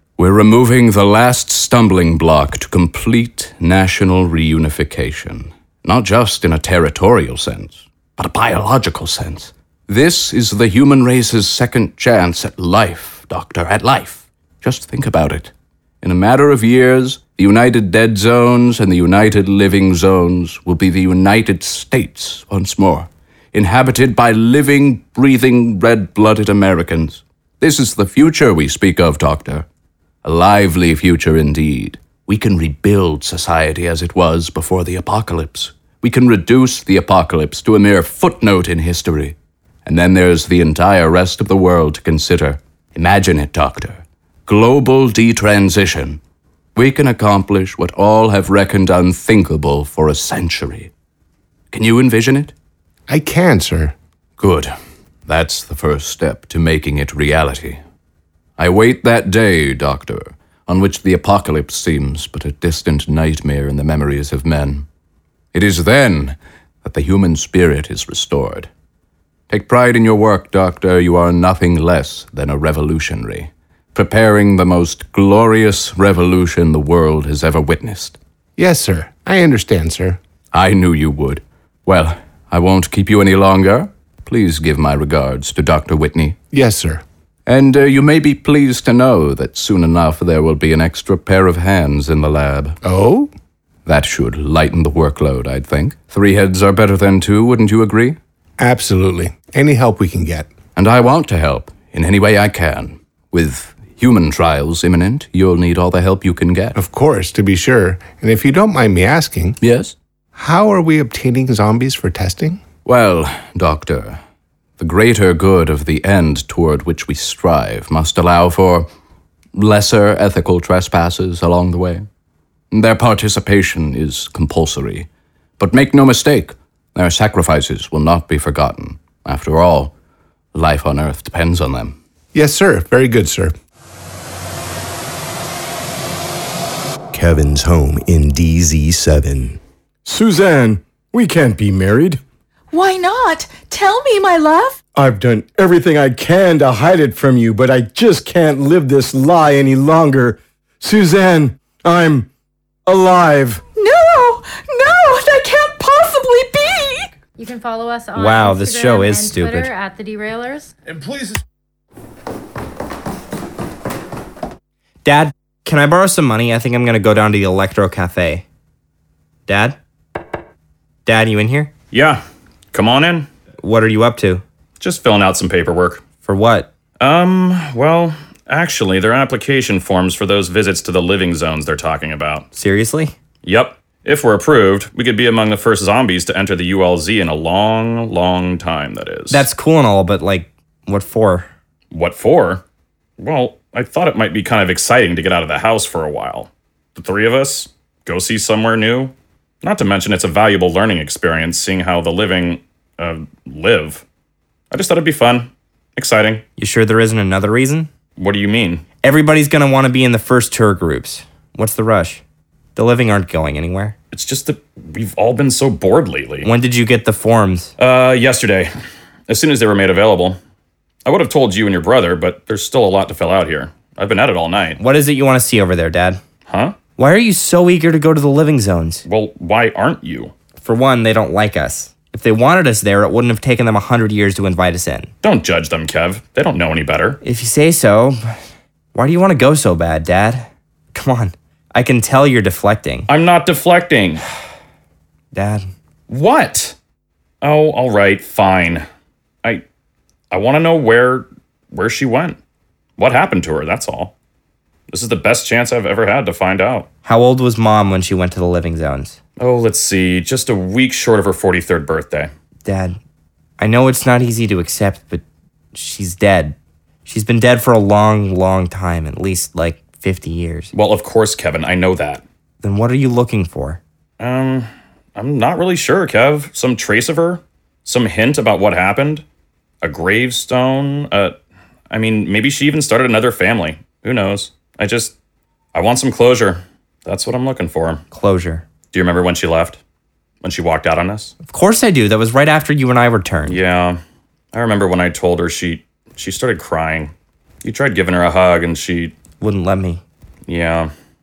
We're removing the last stumbling block to complete national reunification, not just in a territorial sense, but a biological sense. This is the human race's second chance at life, Doctor, at life. Just think about it. In a matter of years, the United Dead Zones and the United Living Zones will be the United States once more, inhabited by living, breathing, red blooded Americans. This is the future we speak of, Doctor. A lively future indeed. We can rebuild society as it was before the apocalypse. We can reduce the apocalypse to a mere footnote in history. And then there's the entire rest of the world to consider. Imagine it, Doctor. Global detransition. We can accomplish what all have reckoned unthinkable for a century. Can you envision it? I can, sir. Good. That's the first step to making it reality. I wait that day, Doctor, on which the apocalypse seems but a distant nightmare in the memories of men. It is then that the human spirit is restored. Take pride in your work, Doctor. You are nothing less than a revolutionary, preparing the most glorious revolution the world has ever witnessed. Yes, sir. I understand, sir. I knew you would. Well, I won't keep you any longer. Please give my regards to Dr. Whitney. Yes, sir. And uh, you may be pleased to know that soon enough there will be an extra pair of hands in the lab. Oh? That should lighten the workload, I'd think. Three heads are better than two, wouldn't you agree? Absolutely. Any help we can get. And I want to help in any way I can. With human trials imminent, you'll need all the help you can get. Of course, to be sure. And if you don't mind me asking, Yes? how are we obtaining zombies for testing? Well, Doctor, the greater good of the end toward which we strive must allow for lesser ethical trespasses along the way. Their participation is compulsory. But make no mistake, their sacrifices will not be forgotten. After all, life on Earth depends on them. Yes, sir. Very good, sir. Kevin's home in DZ7. Suzanne, we can't be married. Why not? Tell me, my love. I've done everything I can to hide it from you, but I just can't live this lie any longer. Suzanne, I'm alive. No, no, that can't possibly be. You can follow us on Wow, this Instagram show is and stupid. Twitter at the Derailers. Dad, can I borrow some money? I think I'm gonna go down to the Electro Cafe. Dad? Dad, you in here? Yeah, come on in. What are you up to? Just filling out some paperwork. For what? Um, well, Actually, they're application forms for those visits to the living zones they're talking about. Seriously? Yep. If we're approved, we could be among the first zombies to enter the ULZ in a long, long time, that is. That's cool and all, but like, what for? What for? Well, I thought it might be kind of exciting to get out of the house for a while. The three of us go see somewhere new. Not to mention, it's a valuable learning experience seeing how the living uh, live. I just thought it'd be fun, exciting. You sure there isn't another reason? What do you mean? Everybody's gonna want to be in the first tour groups. What's the rush? The living aren't going anywhere. It's just that we've all been so bored lately. When did you get the forms? Uh, yesterday, as soon as they were made available. I would have told you and your brother, but there's still a lot to fill out here. I've been at it all night. What is it you want to see over there, Dad? Huh? Why are you so eager to go to the living zones? Well, why aren't you? For one, they don't like us. If they wanted us there, it wouldn't have taken them a hundred years to invite us in. Don't judge them, Kev. They don't know any better. If you say so, why do you want to go so bad, Dad? Come on. I can tell you're deflecting. I'm not deflecting. Dad. What? Oh, all right, fine. I I want to know where where she went. What happened to her, that's all. This is the best chance I've ever had to find out. How old was Mom when she went to the living zones? Oh, let's see. Just a week short of her 43rd birthday. Dad, I know it's not easy to accept, but she's dead. She's been dead for a long, long time, at least like 50 years. Well, of course, Kevin, I know that. Then what are you looking for? Um, I'm not really sure, Kev. Some trace of her? Some hint about what happened? A gravestone? Uh, I mean, maybe she even started another family. Who knows? I just, I want some closure. That's what I'm looking for. Closure. Do you remember when she left? When she walked out on us? Of course I do. That was right after you and I returned. Yeah. I remember when I told her she she started crying. You tried giving her a hug and she wouldn't let me. Yeah.